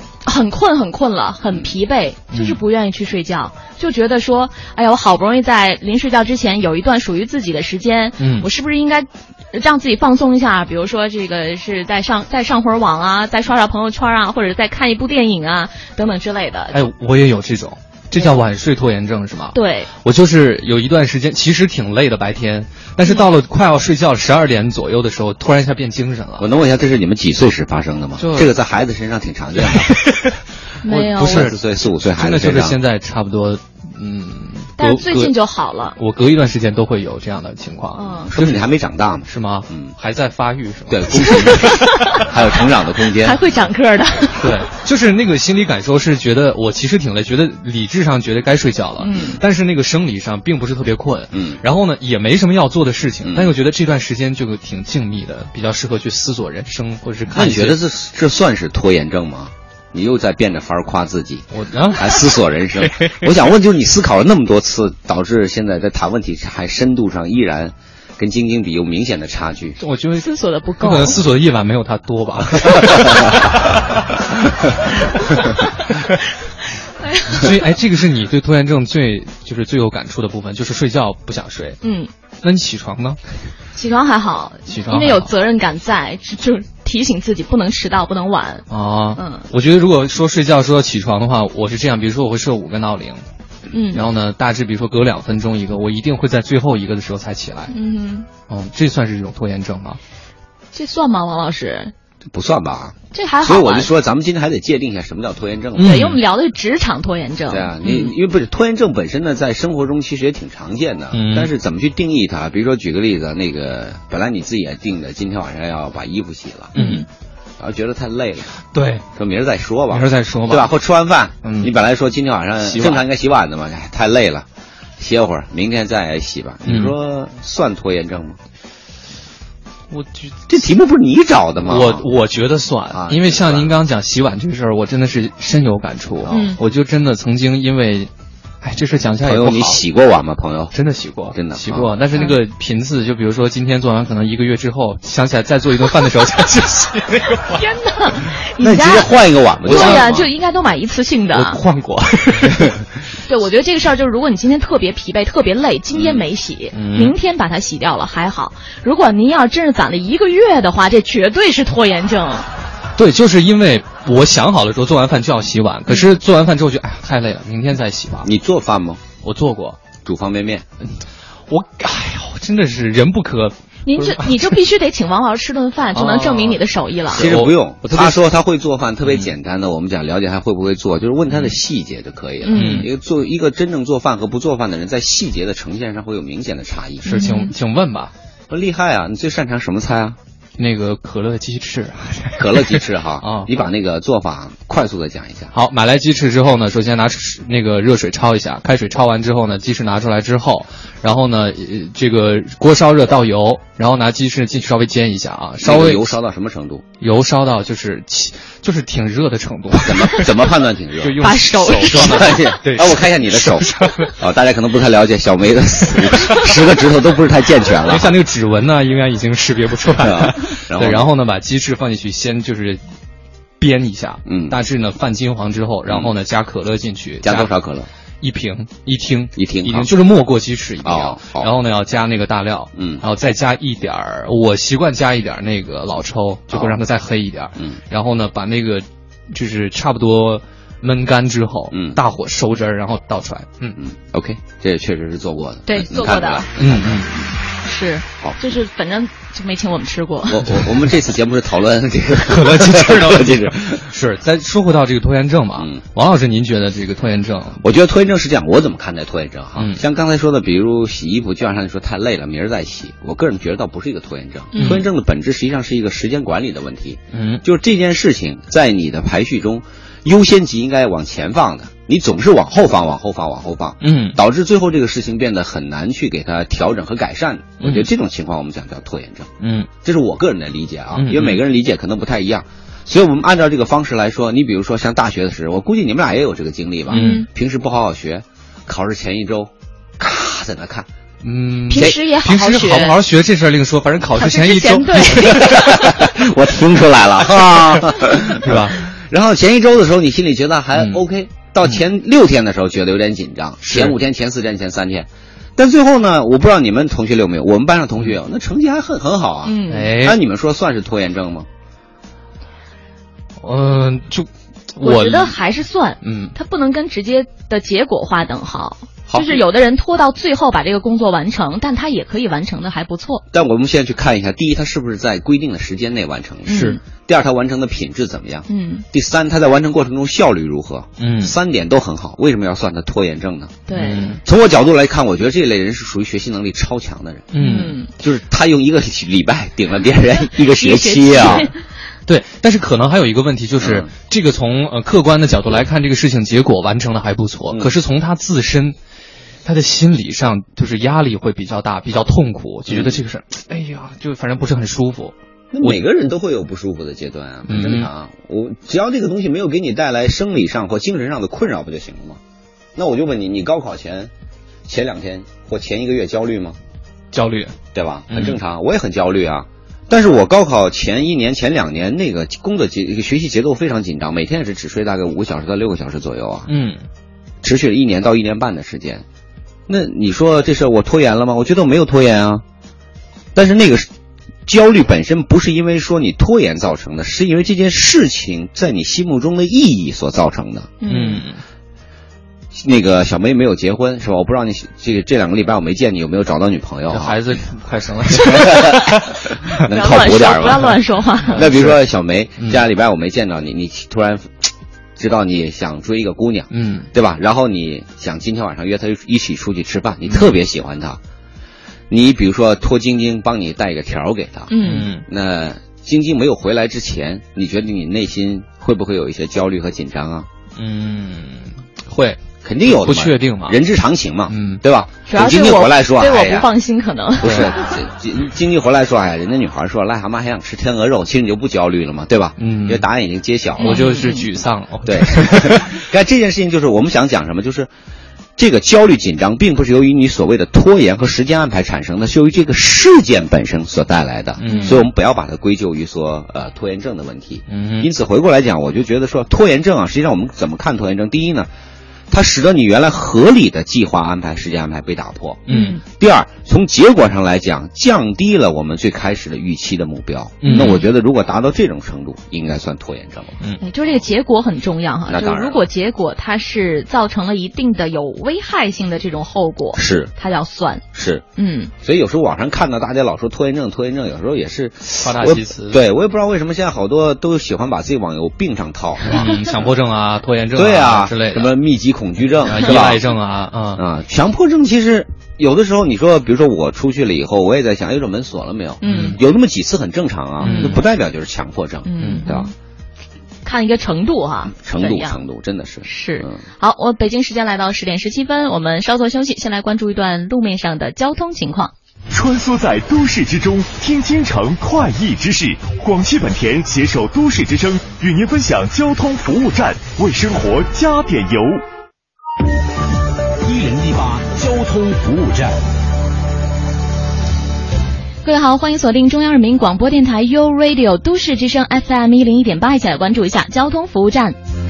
很困，很困了，很疲惫，就是不愿意去睡觉，就觉得说，哎呀，我好不容易在临睡觉之前有一段属于自己的时间，嗯，我是不是应该让自己放松一下，比如说这个是在上再上会儿网啊，再刷刷朋友圈啊，或者再看一部电影啊，等等之类的。哎，我也有这种。这叫晚睡拖延症是吗？对，我就是有一段时间其实挺累的白天，但是到了快要睡觉十二点左右的时候，突然一下变精神了。我能问一下，这是你们几岁时发生的吗？这个在孩子身上挺常见的。没有，不是四岁、四五岁孩子，真的就是现在差不多，嗯。但是最近就好了。我隔一段时间都会有这样的情况，嗯，说明你还没长大嘛，是吗？嗯，还在发育是吗？对，还有成长的空间，还会长个的。对，就是那个心理感受是觉得我其实挺累，觉得理智上觉得该睡觉了，嗯，但是那个生理上并不是特别困，嗯，然后呢也没什么要做的事情，但又觉得这段时间就挺静谧的，比较适合去思索人生或者是看。那你觉得这这算是拖延症吗？你又在变着法儿夸自己，我还思索人生。我想问，就是你思考了那么多次，导致现在在谈问题还深度上依然跟晶晶比有明显的差距。我觉得思索的不够，可能思索的夜晚没有他多吧。所以，哎，这个是你对拖延症最就是最有感触的部分，就是睡觉不想睡。嗯，那你起床呢？起床还好，起床因为有责任感在，就提醒自己不能迟到，不能晚。啊，嗯，我觉得如果说睡觉说要起床的话，我是这样，比如说我会设五个闹铃，嗯，然后呢，大致比如说隔两分钟一个，我一定会在最后一个的时候才起来。嗯，哦，这算是一种拖延症吗？这算吗，王老师？不算吧，这还好。所以我就说，咱们今天还得界定一下什么叫拖延症。对，因为我们聊的是职场拖延症。对啊，你因为不是拖延症本身呢，在生活中其实也挺常见的。嗯。但是怎么去定义它？比如说举个例子，那个本来你自己也定的，今天晚上要把衣服洗了。嗯。然后觉得太累了。对。说明儿再说吧。明儿再说吧。对吧？或吃完饭，嗯，你本来说今天晚上正常应该洗碗的嘛，太累了，歇会儿，明天再洗吧。你说算拖延症吗？我觉这题目不是你找的吗？我我觉得算，啊因为像您刚刚讲洗碗这个事儿，我真的是深有感触。嗯，我就真的曾经因为，哎，这事讲起来也不好。朋友，你洗过碗吗？朋友，真的洗过，真的洗过。但是那个频次，就比如说今天做完，可能一个月之后想起来再做一顿饭的时候才去洗那个碗。天哪！那你直接换一个碗吧。对呀，就应该都买一次性的。换过。对，我觉得这个事儿就是，如果你今天特别疲惫、特别累，今天没洗，明天把它洗掉了还好。如果您要真是攒了一个月的话，这绝对是拖延症。对，就是因为我想好了说做完饭就要洗碗，可是做完饭之后就哎呀太累了，明天再洗吧。你做饭吗？我做过，煮方便面。我哎呦，真的是人不可。您这你就必须得请王老师吃顿饭，就能证明你的手艺了。其实不用，他说他会做饭，特别简单的。我们讲了解他会不会做，就是问他的细节就可以了。嗯，一个做一个真正做饭和不做饭的人，在细节的呈现上会有明显的差异。是，请请问吧，厉害啊！你最擅长什么菜啊？那个可乐鸡翅，可乐鸡翅哈 啊！你把那个做法快速的讲一下。好，买来鸡翅之后呢，首先拿那个热水焯一下，开水焯完之后呢，鸡翅拿出来之后，然后呢，这个锅烧热倒油，然后拿鸡翅进去稍微煎一下啊，稍微油烧到什么程度？油烧到就是就是挺热的程度。怎么怎么判断挺热？就用把手烧对，啊，我看一下你的手。啊，大家可能不太了解，小梅的 十个指头都不是太健全了。像那个指纹呢，应该已经识别不出来了。对，然后呢，把鸡翅放进去，先就是煸一下，嗯，大致呢泛金黄之后，然后呢加可乐进去，加多少可乐？一瓶，一听，一听，一听就是没过鸡翅一定要，然后呢要加那个大料，嗯，然后再加一点儿，我习惯加一点那个老抽，就会让它再黑一点，嗯，然后呢把那个就是差不多焖干之后，嗯，大火收汁儿，然后倒出来，嗯。嗯，OK，这也确实是做过的，对，做过的，嗯嗯。是，就是反正就没请我们吃过。我我我们这次节目是讨论这个可乐鸡翅 的问题，是是。再说回到这个拖延症嘛，王老师，您觉得这个拖延症？我觉得拖延症是这样，我怎么看待拖延症？哈，嗯，像刚才说的，比如洗衣服，就像你说太累了，明儿再洗。我个人觉得倒不是一个拖延症，拖延症的本质实际上是一个时间管理的问题。嗯，就是这件事情在你的排序中，优先级应该往前放的。你总是往后放，往后放，往后放，嗯，导致最后这个事情变得很难去给它调整和改善。我觉得这种情况我们讲叫拖延症，嗯，这是我个人的理解啊，因为每个人理解可能不太一样，所以我们按照这个方式来说，你比如说像大学的时候，我估计你们俩也有这个经历吧，嗯，平时不好好学，考试前一周，咔在那看，嗯，平时也好好学，平时好不好学这事儿另说，反正考试前一周，对，我听出来了。啊，是吧？然后前一周的时候，你心里觉得还 OK。到前六天的时候，觉得有点紧张；前五天、前四天、前三天，但最后呢，我不知道你们同学里有没有，我们班上同学有那成绩还很很好啊。嗯，哎，那你们说算是拖延症吗？嗯，就我觉得还是算。嗯，它不能跟直接的结果划等号。好，就是有的人拖到最后把这个工作完成，但他也可以完成的还不错。但我们现在去看一下，第一，他是不是在规定的时间内完成？是。第二，他完成的品质怎么样？嗯。第三，他在完成过程中效率如何？嗯。三点都很好，为什么要算他拖延症呢？对。从我角度来看，我觉得这类人是属于学习能力超强的人。嗯。就是他用一个礼拜顶了别人一个学期啊。对，但是可能还有一个问题，就是这个从呃客观的角度来看，这个事情结果完成的还不错，可是从他自身。他的心理上就是压力会比较大，比较痛苦，就觉得这个事儿，哎呀，就反正不是很舒服。那每个人都会有不舒服的阶段啊，很正常。我只要这个东西没有给你带来生理上或精神上的困扰，不就行了吗？那我就问你，你高考前前两天或前一个月焦虑吗？焦虑，对吧？很正常，我也很焦虑啊。但是我高考前一年、前两年那个工作节、学习节奏非常紧张，每天也是只睡大概五个小时到六个小时左右啊。嗯，持续了一年到一年半的时间。那你说这事我拖延了吗？我觉得我没有拖延啊，但是那个焦虑本身不是因为说你拖延造成的，是因为这件事情在你心目中的意义所造成的。嗯，那个小梅没有结婚是吧？我不知道你这个这两个礼拜我没见你有没有找到女朋友？孩子快生了，能靠谱点吗？不要乱说话。那比如说小梅，这两个礼拜我没见到你，你突然。知道你想追一个姑娘，嗯，对吧？然后你想今天晚上约她一起出去吃饭，你特别喜欢她，你比如说托晶晶帮你带一个条给她，嗯，那晶晶没有回来之前，你觉得你内心会不会有一些焦虑和紧张啊？嗯，会。肯定有不确定嘛，人之常情嘛，嗯，对吧？主要晶晶回来说，对我不放心，可能不是 经经济回来说，哎，人家女孩说癞蛤蟆还想吃天鹅肉，其实你就不焦虑了嘛，对吧？嗯，因为答案已经揭晓了，我就是沮丧。对，但这件事情就是我们想讲什么，就是这个焦虑紧张，并不是由于你所谓的拖延和时间安排产生的，是由于这个事件本身所带来的。嗯，所以我们不要把它归咎于说呃拖延症的问题。嗯，因此回过来讲，我就觉得说拖延症啊，实际上我们怎么看拖延症？第一呢？它使得你原来合理的计划安排、时间安排被打破。嗯。第二，从结果上来讲，降低了我们最开始的预期的目标。嗯。那我觉得，如果达到这种程度，应该算拖延症了。嗯。就是这个结果很重要哈。那当然。如果结果它是造成了一定的有危害性的这种后果，是它要算。是。嗯。所以有时候网上看到大家老说拖延症，拖延症，有时候也是夸大其词。对，我也不知道为什么现在好多都喜欢把自己往有病上套，是吧？强迫症啊，拖延症对啊之类的，什么密集恐惧症。依赖症啊，啊啊！强迫症其实有的时候，你说，比如说我出去了以后，我也在想，哎，这门锁了没有？嗯，有那么几次很正常啊，那不代表就是强迫症，嗯，对吧？看一个程度哈，程度程度真的是是。好，我北京时间来到十点十七分，我们稍作休息，先来关注一段路面上的交通情况。穿梭在都市之中，听京城快意之事。广汽本田携手都市之声，与您分享交通服务站，为生活加点油。通服务站，各位好，欢迎锁定中央人民广播电台 u Radio 都市之声 FM 一零一点八，一起来关注一下交通服务站。